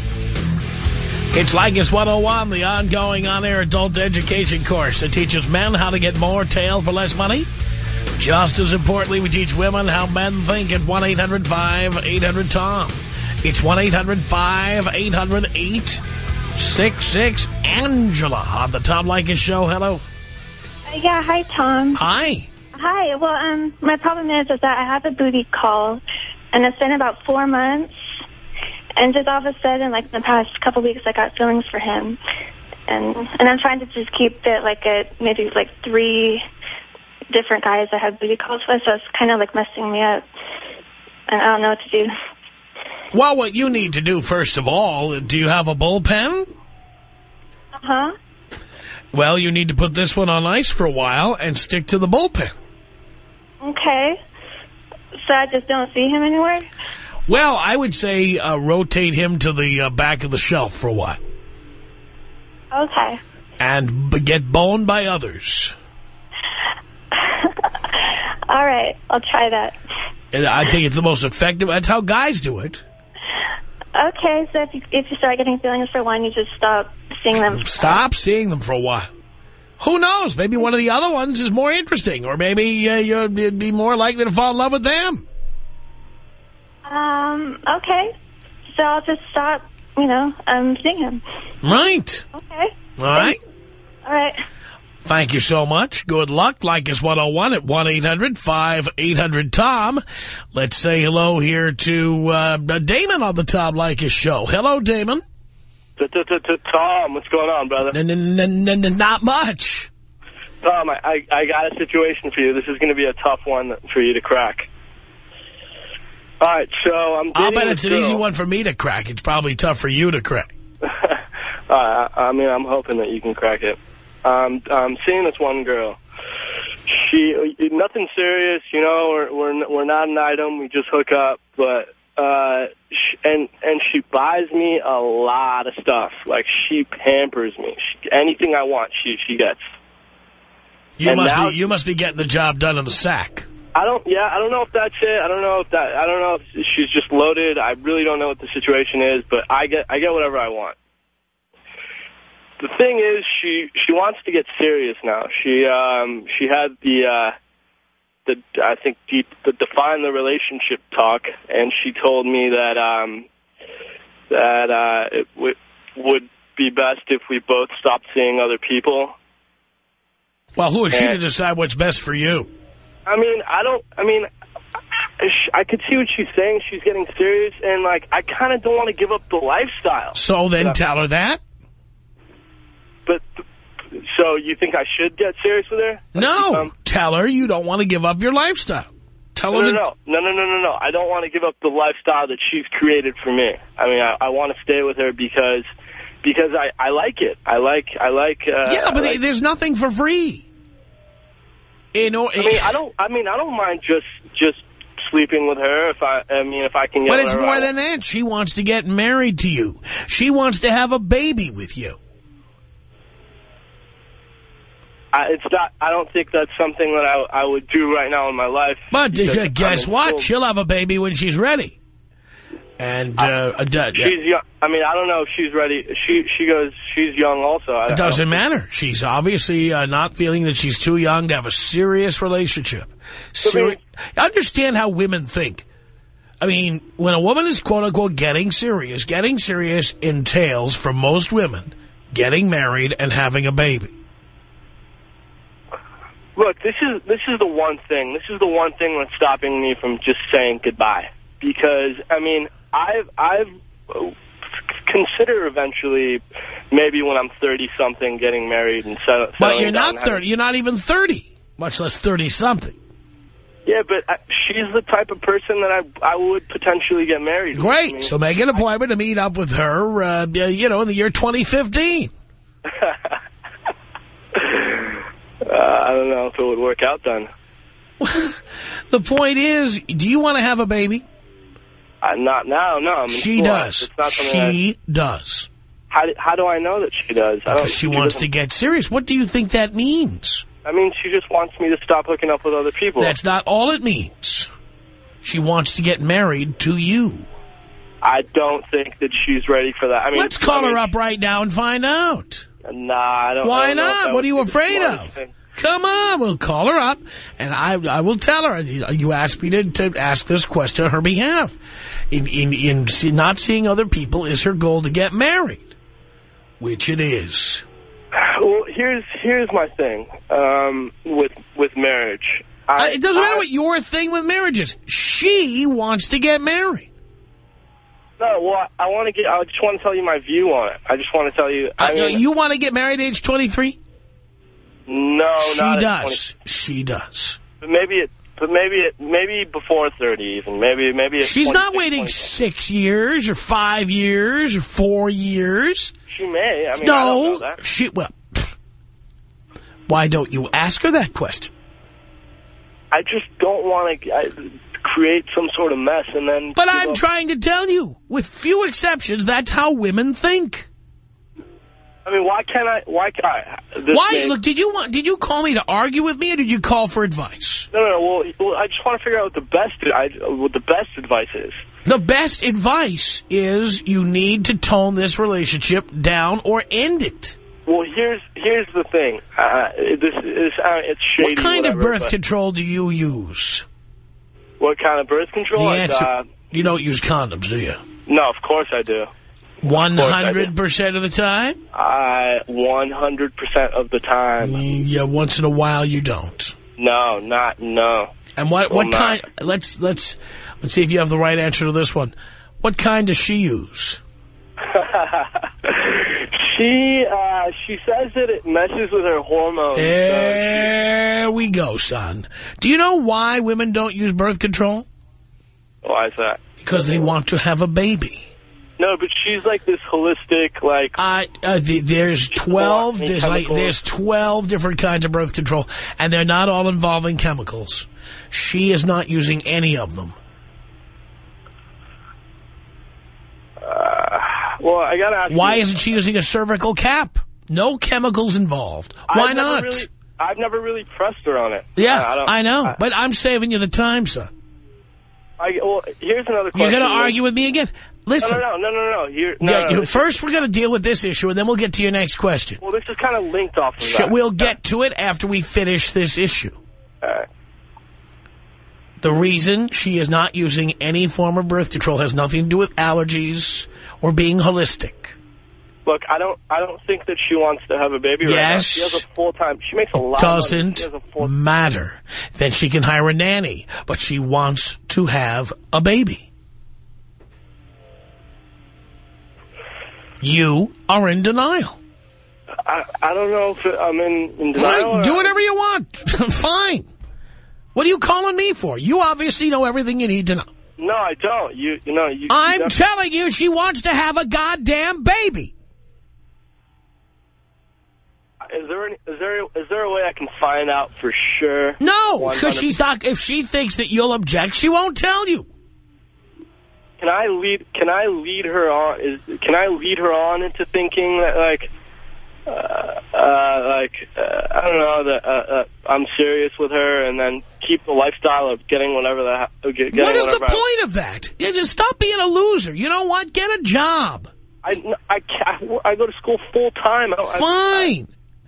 It's Leykis 101, the ongoing on-air adult education course that teaches men how to get more tail for less money. Just as importantly, we teach women how men think at 1-800-5800-TOM. It's 1-800-5800-866. Angela on the Tom Leykis Show. Hello. Uh, Yeah, hi, Tom. Hi. Hi. Well, um, my problem is, is that I have a booty call, and it's been about four months, and just all of a sudden, like in the past couple weeks, I got feelings for him, and and I'm trying to just keep it like at maybe like three different guys I have booty calls with, so it's kind of like messing me up, and I don't know what to do. Well, what you need to do, first of all, do you have a bullpen? Uh huh. Well, you need to put this one on ice for a while and stick to the bullpen. Okay. So I just don't see him anywhere. Well, I would say uh, rotate him to the uh, back of the shelf for a while. Okay. And b get boned by others. All right. I'll try that. And I think it's the most effective. That's how guys do it. Okay, so if you, if you start getting feelings for one, you just stop seeing them. Stop seeing them for a while. Who knows? Maybe one of the other ones is more interesting. Or maybe uh, you'd be more likely to fall in love with them. Um, okay. So I'll just stop, you know, um, seeing him. Right. Okay. All right. All right. Thank you so much. Good luck. Leykis 101 at 1-800-5800-TOM. Let's say hello here to uh, Damon on the Tom Leykis show. Hello, Damon. Tom, what's going on, brother? N -n -n -n Not much. Tom, I, I, I got a situation for you. This is going to be a tough one for you to crack. All right, so I'm I'll bet it's an easy one for me to crack. It's probably tough for you to crack. I, I mean, I'm hoping that you can crack it. Um, I'm seeing this one girl. She, nothing serious, you know. We're we're we're not an item. We just hook up, but uh, sh and and she buys me a lot of stuff. Like she pampers me. She, anything I want, she she gets. You And must now- be you must be getting the job done in the sack. I don't. Yeah, I don't know if that's it. I don't know if that. I don't know if she's just loaded. I really don't know what the situation is, but I get I get whatever I want. The thing is, she she wants to get serious now. She um she had the uh the I think deep the define the relationship talk, and she told me that um that uh it w would be best if we both stopped seeing other people. Well, who is she Eh. to decide what's best for you? I mean, I don't. I mean, I could see what she's saying. She's getting serious, and like, I kind of don't want to give up the lifestyle. So then tell her that. So you think I should get serious with her? No, Um, tell her you don't want to give up your lifestyle. Tell no, her no, no, no, no, no, no. I don't want to give up the lifestyle that she's created for me. I mean, I, I want to stay with her because because I I like it. I like I like. Uh, yeah, but like- there's nothing for free. You know, I mean, I don't. I mean, I don't mind just just sleeping with her if I. I mean, if I can get. but it's more than that. She wants to get married to you. She wants to have a baby with you. I, it's not. I don't think that's something that I I would do right now in my life. But uh, guess what? school. She'll have a baby when she's ready. And uh, d- She's young. I mean, I don't know if she's ready. She she goes. She's young also. I, it doesn't matter. She's obviously uh, not feeling that she's too young to have a serious relationship. Seri Understand how women think. I mean, when a woman is quote-unquote getting serious, getting serious entails, for most women, getting married and having a baby. Look, this is this is the one thing. This is the one thing that's stopping me from just saying goodbye. Because I mean, I've I've uh, consider eventually, maybe when I'm 30 something, getting married and settle, But you're not 30. You're not even 30, much less 30-something. Yeah, but I, she's the type of person that I I would potentially get married. with. I Great. mean, So make an appointment to meet up with her, uh, you know, in the year 2015. uh, I don't know if it would work out then. The point is, do you want to have a baby? Uh, not now, no. I'm in She school. does. Not something I- She does. how, do- how do I know that she does? Because she wants to doesn't- get serious. What do you think that means? I mean, she just wants me to stop hooking up with other people. That's not all it means. She wants to get married to you. I don't think that she's ready for that. I mean, Let's call I mean, her up right now and find out. Nah, I don't. I Why don't if not? What are you would be the afraid of? thing. Come on, we'll call her up, and I I will tell her. You asked me to, to ask this question on her behalf. In, in, in see, not seeing other people is her goal to get married, which it is. Well, here's here's my thing um, with with marriage. I, Uh, it doesn't matter what your thing with marriage is. She wants to get married. No, well, I want to get. I just want to tell you my view on it. I just want to tell you. I Uh, mean, you want to get married at age 23? No, she not does. She does. But maybe it. But maybe it. Maybe before 30 even. Maybe maybe. She's not waiting 27. six years or five years or four years. She may. I mean, I don't know No, that. she, well, why don't you ask her that question? I just don't want to create some sort of mess and then. But I'm up. trying to tell you, with few exceptions, that's how women think. I mean, why can't I? Why can't I? This Why? may- Look, did you want? Did you call me to argue with me, or did you call for advice? No, no, no. Well, I just want to figure out what the best. I, what the best advice is. The best advice is you need to tone this relationship down or end it. Well, here's here's the thing. Uh, this is uh, it's shady. what kind of whatever, birth control do you use? What kind of birth control? The answer, uh, you don't use condoms, do you? no, of course I do. 100% of the time? I 100% of the time. Yeah, once in a while you don't. No, not no. And what, Well, what not. kind, let's, let's, let's see if you have the right answer to this one. What kind does she use? she uh, she says that it messes with her hormones. so There we go, son. Do you know why women don't use birth control? Why is that? Because they want to have a baby. No, but she's like this holistic, like Uh, uh, the, there's 12, want any there's like, there's 12 different kinds of birth control, and they're not all involving chemicals. She is not using any of them. Well, I gotta ask. Why you, isn't she using a cervical cap? No chemicals involved. Why I've not? Really, I've never really pressed her on it. yeah, I, don't- I know, I, but I'm saving you the time, son. I, well, here's another You're going to argue with me again? No, Listen. no, no, no, no, no. Here, no, Yeah, no, this- first, we're going to deal with this issue, and then we'll get to your next question. Well, this is kind of linked off of that. We'll get to it after we finish this issue. All right. The reason she is not using any form of birth control has nothing to do with allergies or being holistic. Look, I don't, I don't think that she wants to have a baby right now. Yes. She has a full time. She makes a lot. of money. Doesn't a full. matter. Then she can hire a nanny, but she wants to have a baby. You are in denial. I, I don't know if I'm in, in denial. Well, do whatever you want. Fine. What are you calling me for? You obviously know everything you need to know. No, I don't. You, you know, you. I'm you telling you she wants to have a goddamn baby. is there any, is there is there a way I can find out for sure? No, because she's not. If she thinks that you'll object, she won't tell you. Can I lead? Can I lead her on? Is can I lead her on into thinking that like, uh, uh, like uh, I don't know that uh, uh, I'm serious with her, and then keep the lifestyle of getting whatever that getting What is the I- point of that? Yeah, just stop being a loser. You know what? Get a job. I, I, I go to school full time. Don't, I, Fine.